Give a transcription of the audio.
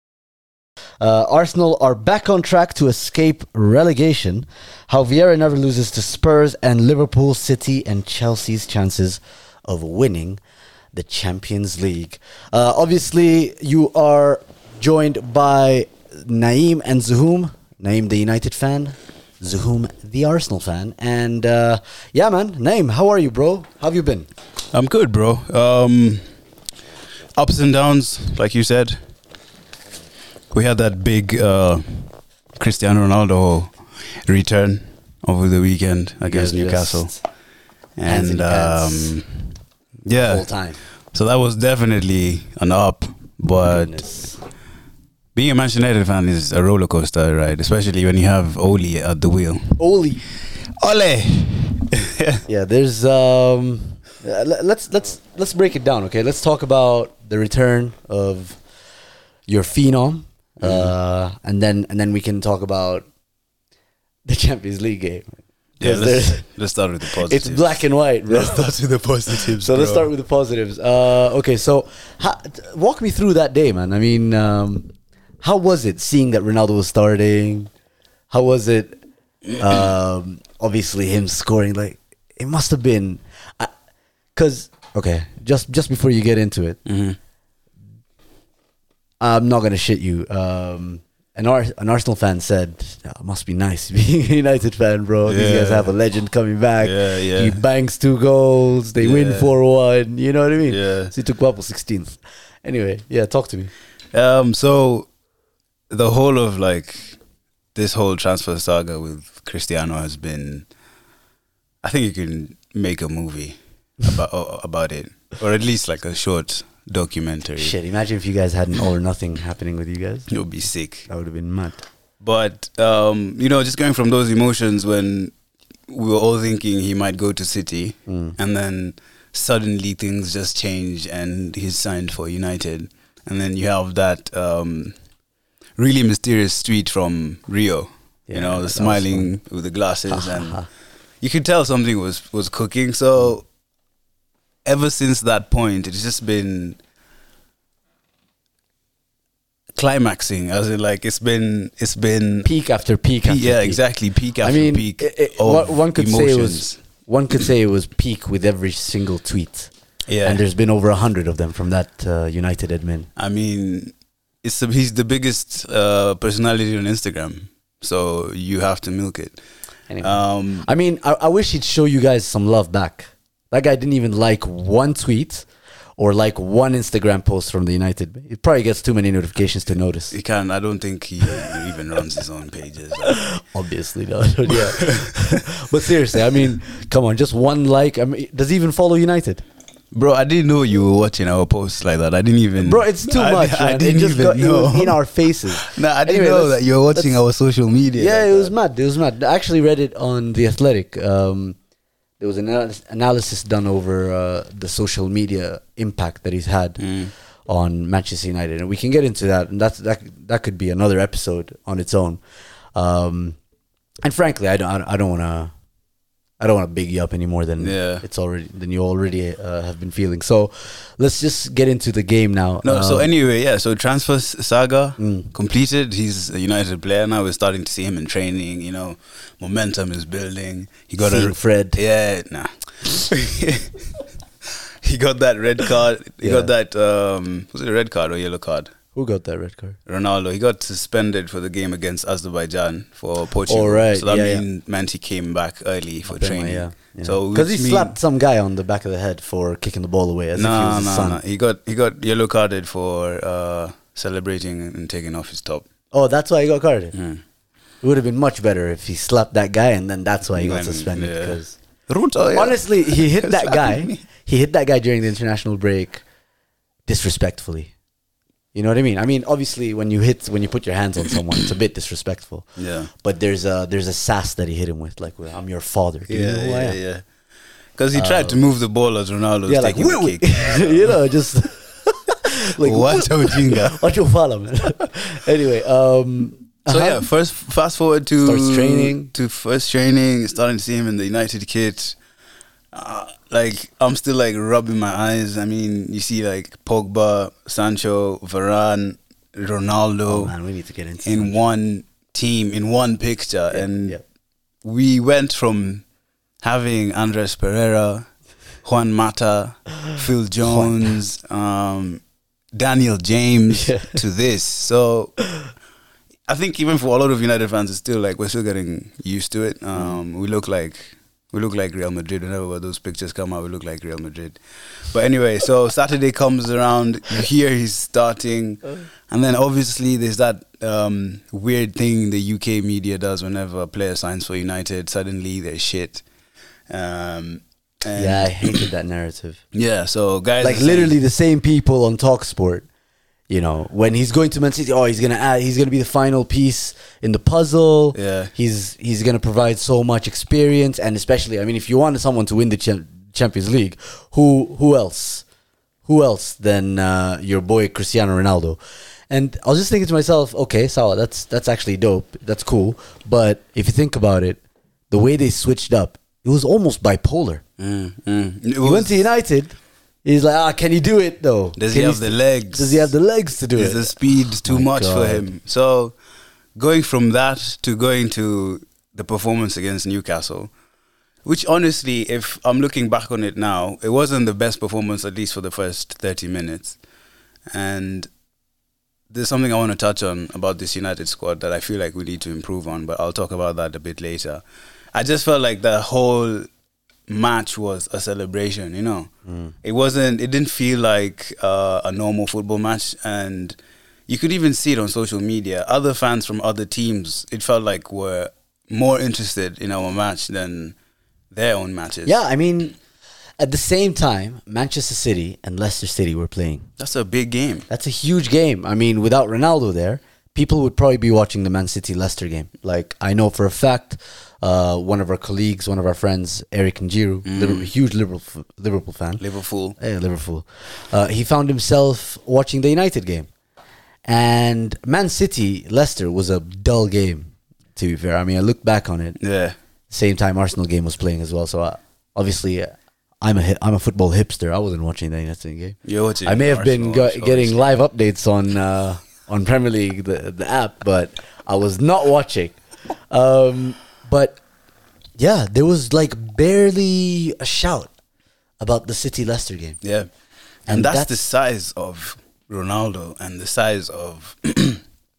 uh, Arsenal are back on track to escape relegation. How Vieira never loses to Spurs and Liverpool, City, and Chelsea's chances of winning the Champions League. Uh, obviously, you are joined by Naeem and Zuhum. Naeem, the United fan. Zuhum, the Arsenal fan. And uh, yeah, man, Naeem, how are you, bro? How have you been? I'm good, bro. Um, ups and downs, like you said. We had that big uh, Cristiano Ronaldo return over the weekend guys against Newcastle, just hands in and pants. um, yeah, Whole time. so that was definitely an up. But Goodness. Uh, being a Manchester United fan is a roller coaster ride, especially when you have Oli at the wheel. Oli. Ole, Yeah, there's um uh, le- let's let's let's break it down, okay? Let's talk about the return of your phenom uh Mm-hmm. and then and then we can talk about the Champions League game. yeah. 'Cause there- Let's, let's start with the positives. it's black and white, bro. Let's start with the positives. So let's bro. start with the positives. Uh, okay, so ha- t- walk me through that day, man. I mean, um, how was it seeing that Ronaldo was starting? How was it? Um, obviously, him scoring. Like it must have been, because okay, just just before you get into it, Mm-hmm. I'm not gonna shit you. Um, an, Ar- an Arsenal fan said, "Oh, it "Must be nice being a United fan, bro. These guys Yeah. have a legend coming back. Yeah, yeah. He bangs two goals. They win Yeah. four one. You know what I mean? Yeah. So he took Guapo sixteenth. Anyway, yeah, talk to me. Um, so the whole of like this whole transfer saga with Cristiano has been, I think you can make a movie about o- about it, or at least like a short documentary. Shit, imagine if you guys had an all or nothing happening with you guys. It would be sick. That would have been mad. But um, you know, just going from those emotions when we were all thinking he might go to City, Mm. and then suddenly things just change, and he's signed for United, and then you have that um, really mysterious tweet from Rio. Yeah, you know, that the was smiling with the glasses, and you could tell something was was cooking. So ever since that point, it's just been climaxing as in like it's been it's been Peak after peak. Pe- After yeah, peak. exactly. Peak after I mean, peak. it- it- of one, one could emotions. say it was one could say it was peak with every single tweet. Yeah. and there's been over a hundred of them from that uh, United admin. I mean, it's the, he's the biggest uh, personality on Instagram, so you have to milk it. Anyway. Um, I mean, I, I wish he'd show you guys some love back. That guy didn't even like one tweet or like one Instagram post from the United. He probably gets too many notifications to notice. he can. I don't think he even runs his own pages. Obviously, no. yeah. but seriously, I mean, come on, just one like. I mean, does he even follow United? Bro, I didn't know you were watching our posts like that. I didn't even. Bro, it's too I, much. I, man. It didn't just even got- it know. was in our faces. nah, I didn't Anyway, know let's- that you were watching let's- our social media. Yeah, like it was that. mad. It was mad. I actually read it on The Athletic. Um, there was an analy- analysis done over uh, the social media impact that he's had Mm. on Manchester United, and we can get into that. And that's that. That could be another episode on its own. Um, and frankly, I don't. I don't want to. I don't want to big you up any more than Yeah. it's already than you already uh, have been feeling. So, let's just get into the game now. No, so Um, Mm. anyway, yeah, so transfer s- saga completed. He's a United player now. We're starting to see him in training. You know, momentum is building. He got Seeing a Fred. Yeah, nah. he got that red card. He got Yeah. that um, was it a red card or yellow card? who got that red card? Ronaldo. He got suspended for the game against Azerbaijan for Portugal. All Oh, right, So that yeah, yeah. means Manti came back early for Benzema, training. Yeah, yeah. So because he which mean- slapped some guy on the back of the head for kicking the ball away as if he was his son. He got he got yellow carded for uh, celebrating and taking off his top. Oh, that's why he got carded. Yeah. It would have been much better if he slapped that guy and then that's why he got And, suspended. yeah. 'cause- Ruta, yeah. honestly, he hit that Slapping guy. me. He hit that guy during the international break disrespectfully. You know what I mean? I mean, obviously, when you hit, when you put your hands on someone, it's a bit disrespectful. Yeah. But there's a there's a sass that he hit him with, like "I'm your father." Do you know Yeah, who I yeah, am?" yeah. Because he tried to move the ball as Ronaldo was Uh, Yeah, like taking wait, the wait. kick. you know, just like What a jinga. Watch your follow, man. anyway, um, So Uh-huh. yeah, first fast forward to Starts training. to first training, starting to see him in the United kit. Uh, like I'm still like rubbing my eyes. I mean, you see like Pogba, Sancho, Varane, Ronaldo Oh, Man, we need to get into in one team in one picture, and yeah. we went from having Andres Pereira, Juan Mata, Phil Jones, um, Daniel James Yeah. to this. So I think even for a lot of United fans, it's still like we're still getting used to Mm. it. Um, We look like we look like Real Madrid whenever those pictures come out. We look like Real Madrid. But anyway, so Saturday comes around. You hear he's starting, Uh. and then obviously there's that um, weird thing the UK media does whenever a player signs for United. Suddenly they're shit. Um, and yeah, I hated that narrative. yeah, so guys, are Like saying- literally the same people on Talksport. You know, when he's going to Man City, oh, he's gonna add, he's gonna be the final piece in the puzzle. Yeah. he's he's gonna provide so much experience, and especially, I mean, if you wanted someone to win the champ- Champions League, who who else, who else than uh, your boy Cristiano Ronaldo? And I was just thinking to myself, okay, Sawa, that's that's actually dope, that's cool. But if you think about it, the way they switched up, it was almost bipolar. Mm, mm. It He was- went to United. He's like, ah, can he do it though? Does Can he have the legs? Does he have the legs to do is it? the speed too my much for God. him? So going from that to going to the performance against Newcastle, which honestly, if I'm looking back on it now, it wasn't the best performance, at least for the first 30 minutes. And there's something I want to touch on about this United squad that I feel like we need to improve on, but I'll talk about that a bit later. I just felt like the whole match was a celebration, you know. Mm. It wasn't, it didn't feel like uh, a normal football match. And you could even see it on social media. Other fans from other teams, it felt like were more interested in our match than their own matches. yeah, I mean, at the same time, Manchester City and Leicester City were playing. That's a big game. That's a huge game. I mean, without Ronaldo there, people would probably be watching the Man City Leicester game. Like I know for a fact, uh, one of our colleagues, one of our friends, Eric Njiru, Mm. Liverpool, huge Liverpool Liverpool fan, Liverpool. Yeah, Eh, Liverpool. Uh, he found himself watching the United game. And Man City, Leicester was a dull game, to be fair. I mean, I look back on it. Yeah. Same time Arsenal game was playing as well. So I, obviously, uh, I'm a, hi- I'm a football hipster. I wasn't watching the United game. You're watching I may have been Arsenal, go- obviously. getting live updates on uh, on Premier League the, the app, but I was not watching. Um, but yeah, there was like barely a shout about the City Leicester game. Yeah. And, And that's, that's- the size of Ronaldo and the size of